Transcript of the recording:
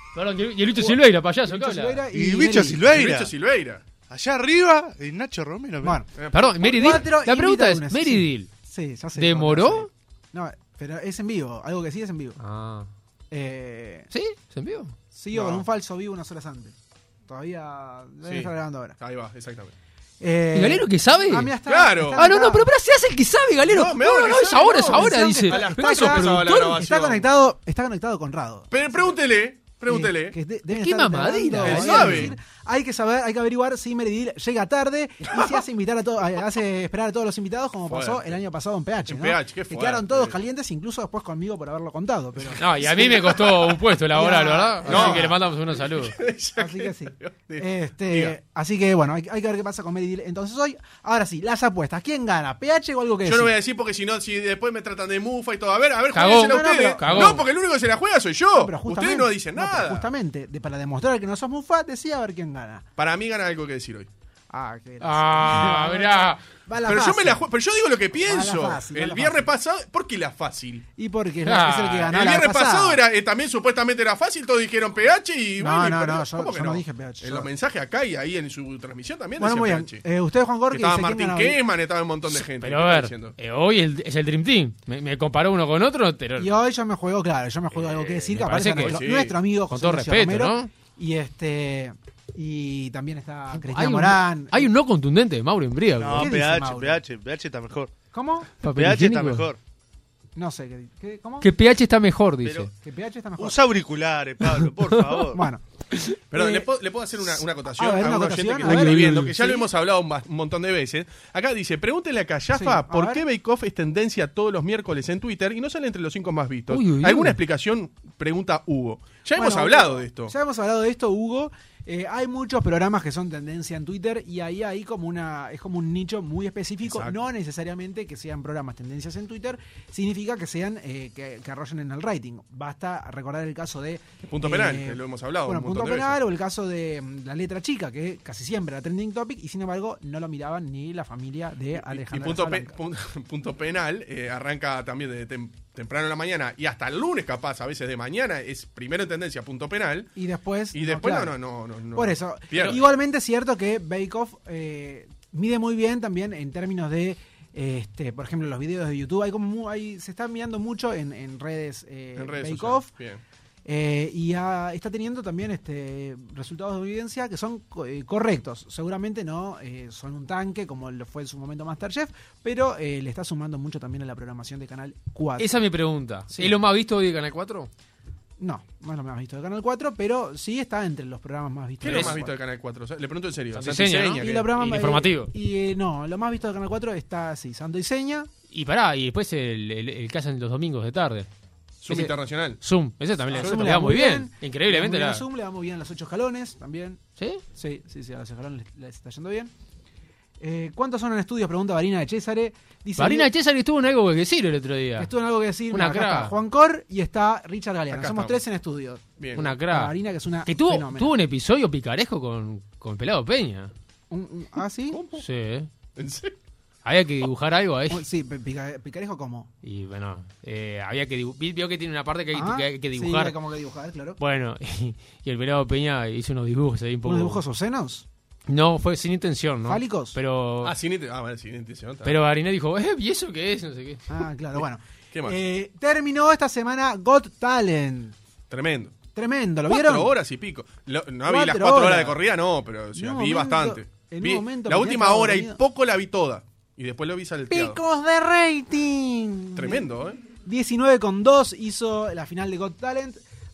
Perdón, y y el Bicho Silveira, payaso, ¿qué Bicho habla? Silveira Y, y Bicho Mary. Silveira. Bicho Silveira. Eh, Allá arriba, y Nacho Romero. Bueno, Perdón, Mary Deal. cuatro La pregunta es, invitadunes, ¿Mary sí. Deal sí, ya sé. demoró? No, pero es en vivo, algo que sí es en vivo. Ah. Eh, ¿Sí? ¿Se envió? sigo No. con un falso vivo unas horas antes. Todavía debe Sí. estar grabando ahora. Ahí va, exactamente. Eh, ¿Y Galero que sabe? Ah, mirá, está- Claro. está Ah, no, no, conectado. pero pará, se hace el que sabe, Galero. No, No, me no, da no, que es sabe, ahora, no, es ahora, decían dice. que a las Pero eso, tacas- productor, la grabación. Está conectado, está conectado con Rado. Pero pregúntele, pregúntele. Eh, que de- deben Qué estar grabando, mamadina, él deben sabe. decir, Hay que saber, hay que averiguar si Meredith llega tarde y si hace invitar a todos, hace esperar a todos los invitados, como Fuerte. pasó el año pasado en PH. En ¿no? PH, qué que fuerte. quedaron todos calientes, incluso después conmigo por haberlo contado. Pero, No, y a mí me costó un puesto laboral, Ya. ¿verdad? No. Así que le mandamos unos saludos. así que sí. Este, así que bueno, hay, hay que ver qué pasa con Meredith entonces hoy. Ahora sí, las apuestas. ¿Quién gana? ¿PH o algo que Yo no voy a decir porque si no, si después me tratan de mufa y todo. A ver, a ver, Cagón. jueguensela No, no, ustedes. pero- Cagón. No, porque el único que se la juega soy yo. pero ustedes no dicen pero nada. justamente, de- para demostrar que no sos mufa, decía a ver quién gana. Para mí gana algo que decir hoy. Ah, qué Ah, mirá. Va la Pero yo, me fácil. la juego, pero yo digo lo que pienso. Va la fácil, va el la viernes pasado, ¿por qué la fácil? Y porque Ah, es el que ganó el la vez viernes pasada. pasado era, eh, también supuestamente era fácil, todos dijeron PH y No, bueno, y no, perdió. no, yo- ¿Cómo que yo no dije PH, En yo- los mensajes acá y ahí en su transmisión también Bueno, muy decía bien. PH. Eh, usted, Juan Gorki, estaba dice quién Martín ganó. Keman, estaba un montón de gente. Pero ¿Qué a está ver, diciendo? eh, hoy el- es el Dream Team. Me, me comparó uno con otro, pero Y hoy yo me juego, claro, yo me juego algo que decir, Eh, me que parece aparece que nuestro, sí. nuestro amigo Con José todo Ignacio respeto, Romero. ¿no? Y este y también está hay Cristian un, Morán. hay un no contundente de Mauro Embría. No, ¿Qué dice PH, Mauro? PH, PH está mejor. ¿Cómo? PH está mejor. No sé qué qué- ¿Cómo? Que PH está mejor, dice. Pero- Que PH está mejor. Usa auriculares, Pablo, por favor. Bueno, Perdón, Eh, ¿le, puedo, le puedo hacer una, una acotación a ver, a, una un oyente acotación, que a nos está ver. escribiendo, que ya lo Sí. hemos hablado un, ba- un montón de veces? Acá dice, pregúntele a Sí, Callafa a por ver. qué Bake Off es tendencia todos los miércoles en Twitter y no sale entre los cinco más vistos. Uy, uy, uy. ¿Alguna explicación? Pregunta Hugo. Ya hemos Bueno, hablado Hugo, de esto. Ya hemos hablado de esto, Hugo. Eh, hay muchos programas que son tendencia en Twitter y ahí hay como una es como un nicho muy específico. Exacto. No necesariamente que sean programas tendencias en Twitter, significa que sean eh, que, que arrollen en el rating. Basta recordar el caso de Punto eh, penal, que lo hemos hablado Bueno, un montón punto de penal veces. o el caso de mm, la letra chica, que casi siempre era trending topic y sin embargo no lo miraban ni la familia de Y Alejandro. punto, pe- pun- punto penal eh, arranca también de tem- temprano en la mañana y hasta el lunes capaz, a veces de mañana, es primero en tendencia punto penal. y después Y después claro. no, no, no, no, no. Por eso. Pierde. Igualmente es cierto que Bake Off eh, mide muy bien también en términos de, este, por ejemplo, los videos de YouTube. Hay como mu- hay, se está mirando mucho en, en redes, eh, en redes Bake sociales. Off. Bien. eh, y ha- está teniendo también este, resultados de audiencia que son co- eh, correctos. Seguramente no eh, son un tanque como lo fue en su momento Masterchef, pero eh, le está sumando mucho también a la programación de Canal 4. Esa es mi pregunta. Sí. ¿Es lo más visto hoy de Canal 4? No, no es lo más visto de Canal 4, pero sí está entre los programas más vistos. ¿Qué es lo de más Canal visto 4. de Canal 4? O sea, Le pregunto en serio. Santi Santi Seña, ¿no? Seña, Y que- los programas y más- informativo. Y, eh, no, lo más visto de Canal 4 está así, Santo y Seña. Y pará, y después el, el, el que hacen los domingos de tarde. Zoom Ese- Internacional. Zoom. Ese también A le- Ah, Zoom le va da muy bien. Increíblemente. Le da muy bien a La... Zoom le da muy bien a los ocho escalones también. ¿Sí? Sí, sí, sí, a los escalones les, les está yendo bien. Eh, ¿Cuántos son en estudios? Pregunta Varina de Césare. Dice Marina que- César estuvo en algo que decir el otro que día. estuvo en algo que decir. Una acá crack. está Juan Cor y está Richard Galeano. Acá Somos estamos. tres en estudios. Bien. Una crack. Varina, que es una. Que tuvo, fenómeno. tuvo un episodio picaresco con, con Pelado Peña. Un- un- ¿Ah, sí? Sí. ¿En serio? Había que dibujar algo ahí. Un- Pues, Sí, pe- pica- picarejo como. Y bueno, eh, había que dibujar. Vio que tiene una parte que hay, Ah, que, hay que sí, dibujar. hay como que dibujar, claro. Bueno, y, el Pelado Peña hizo unos dibujos ahí un poco. ¿Unos dibujos obscenos? No, fue sin intención, ¿no? ¿Fálicos? Pero, Ah, sin inten- Ah, bueno, sin intención. está. pero Barina dijo, eh, ¿y eso qué es? No sé qué. Ah, claro, bueno. ¿Qué más? Eh, terminó esta semana Got Talent. Tremendo. Tremendo, ¿lo Cuatro vieron? horas y pico. Lo- no vi las Cuatro cuatro horas de horas. corrida, no, pero o sea, En un vi momento- bastante. en un Vi- momento la me última quedé hora y dormido. poco la vi toda. Y después lo vi salteado. Picos de rating. Tremendo, ¿eh? 19 con 2 hizo la final de Got Talent